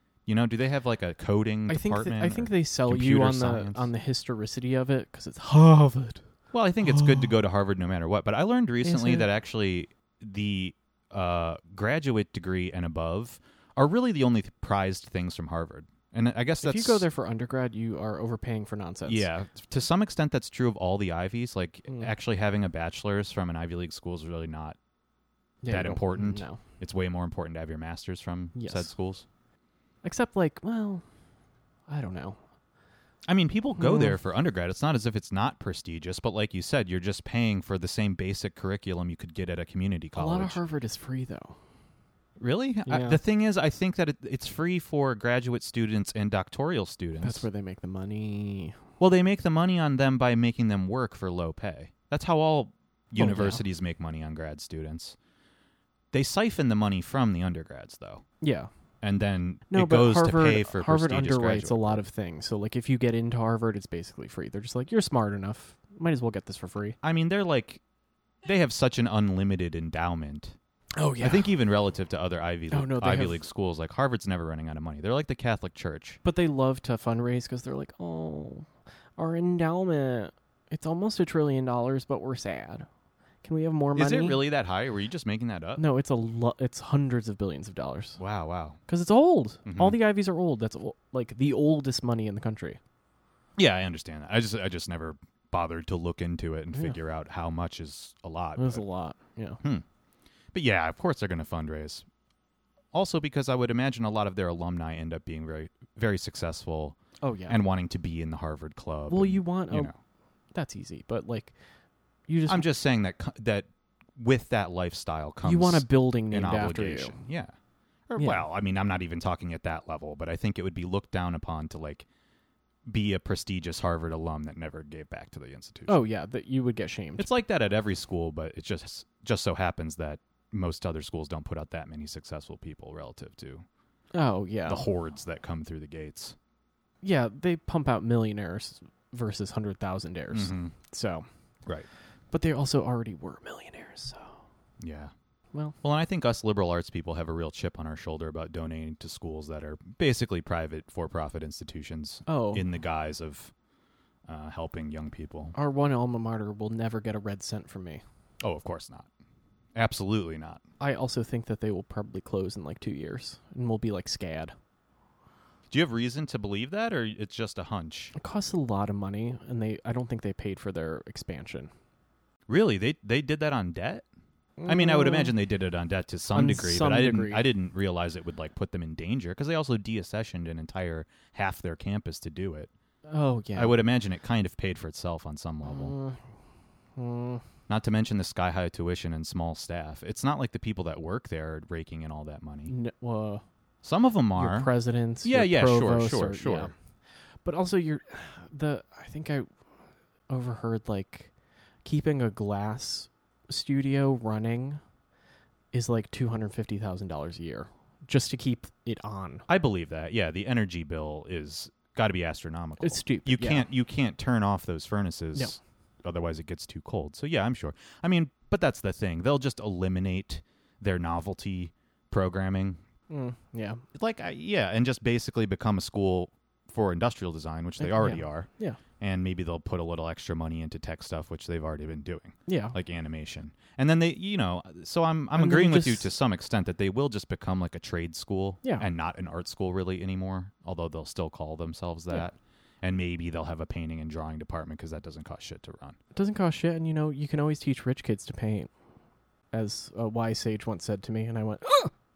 you know, do they have like a coding I think department? th- I think or- they sell you computer on the science. on the historicity of it because it's Harvard. Well, I think it's good to go to Harvard no matter what. But I learned recently it? that actually the uh, graduate degree and above are really the only th- prized things from Harvard. And I guess that's if you go there for undergrad, you are overpaying for nonsense. Yeah, to some extent that's true of all the Ivies. Like Mm. actually having a bachelor's from an Ivy League school is really not. Yeah, That you don't- important? No. It's way more important to have your master's from said Yes. schools. Except like, well, I don't know. I mean, people go Mm. there for undergrad. It's not as if it's not prestigious, but like you said, you're just paying for the same basic curriculum you could get at a community A lot college. of Harvard is free though. really? I- Yeah. the thing is, I think that it, it's free for graduate students and doctoral students. That's where they make the money. Well, they make the money on them by making them work for low pay. That's how all Oh, yeah. universities make money on grad students. They siphon the money from the undergrads, though, Yeah. and then No, it but goes Harvard to pay for Harvard prestigious underwrites graduates. a lot of things. So like, if you get into Harvard, it's basically free. They're just like, you're smart enough. Might as well get this for free. I mean, they're like, they have such an unlimited endowment. Oh yeah. I think even relative to other Ivy Oh, League, no, they Ivy have- League schools, like Harvard's never running out of money. They're like the Catholic Church. But they love to fundraise because they're like, oh, our endowment, it's almost a trillion dollars, but we're sad. Can we have more Is money? it really that high? Were you just making that up? No, it's a lo- it's hundreds of billions of dollars Wow, wow. because it's old. All Mhm. the Ivies are old. That's ol- like the oldest money in the country. Yeah, I understand that. I just, I just never bothered to look into it and Yeah. figure out how much is a lot. It was but- a lot. Yeah. But yeah, of course they're going to fundraise. Also, because I would imagine a lot of their alumni end up being very, very successful Oh yeah. and wanting to be in the Harvard Club. well, and, you want oh, you know. that's easy, but like, you just I'm just saying that co- that with that lifestyle comes you want a building an named after you. obligation. Yeah. Or, Yeah. Well, I mean, I'm not even talking at that level, but I think it would be looked down upon to like be a prestigious Harvard alum that never gave back to the institution. Oh yeah, that you would get shamed. It's like that at every school, but it just just so happens that most other schools don't put out that many successful people relative to oh yeah. the hordes that come through the gates. yeah, they pump out millionaires versus hundred thousandaires. Mhm. So Right. But they also already were millionaires, so Yeah. Well- well, and I think us liberal arts people have a real chip on our shoulder about donating to schools that are basically private for-profit institutions oh, in the guise of uh, helping young people. our one alma mater will never get a red cent from me. Oh, of course not. Absolutely not. I also think that they will probably close in like two years, and we'll be like scad. Do you have reason to believe that, or it's just a hunch? It costs a lot of money, and they I don't think they paid for their expansion. Really, they they did that on debt. I mean, I would Mm, imagine they did it on debt to some On degree, some but I didn't. degree. I didn't realize it would like put them in danger because they also deaccessioned an entire half their campus to do it. Oh yeah, Mm-hmm. I would imagine it kind of paid for itself on some level. Uh, mm, Not to mention the sky high tuition and small staff. It's not like the people that work there are raking in all that money. n- uh, Some of them your are. presidents. Yeah, your yeah, sure, provosts, sure, or- sure. yeah. But also, your the I think I overheard like keeping a glass studio running is like two hundred fifty thousand dollars a year just to keep it on. I believe that. Yeah, the energy bill is got to be astronomical. It's stupid. you yeah. can't you can't turn off those furnaces. No. Otherwise, it gets too cold. So yeah, I'm sure. I mean, but that's the thing. They'll just eliminate their novelty programming, Mm, yeah. like I, yeah, and just basically become a school for industrial design, which they Yeah. already are. Yeah. And maybe they'll put a little extra money into tech stuff, which they've already been doing. Yeah. like animation. And then they, you know, so I'm I'm And then agreeing you with you just- to some extent that they will just become like a trade school Yeah. and not an art school really anymore, although they'll still call themselves Yeah. that. And maybe they'll have a painting and drawing department because that doesn't cost shit to run. It doesn't cost shit and you know, you can always teach rich kids to paint. As a wise sage once said to me, and I went,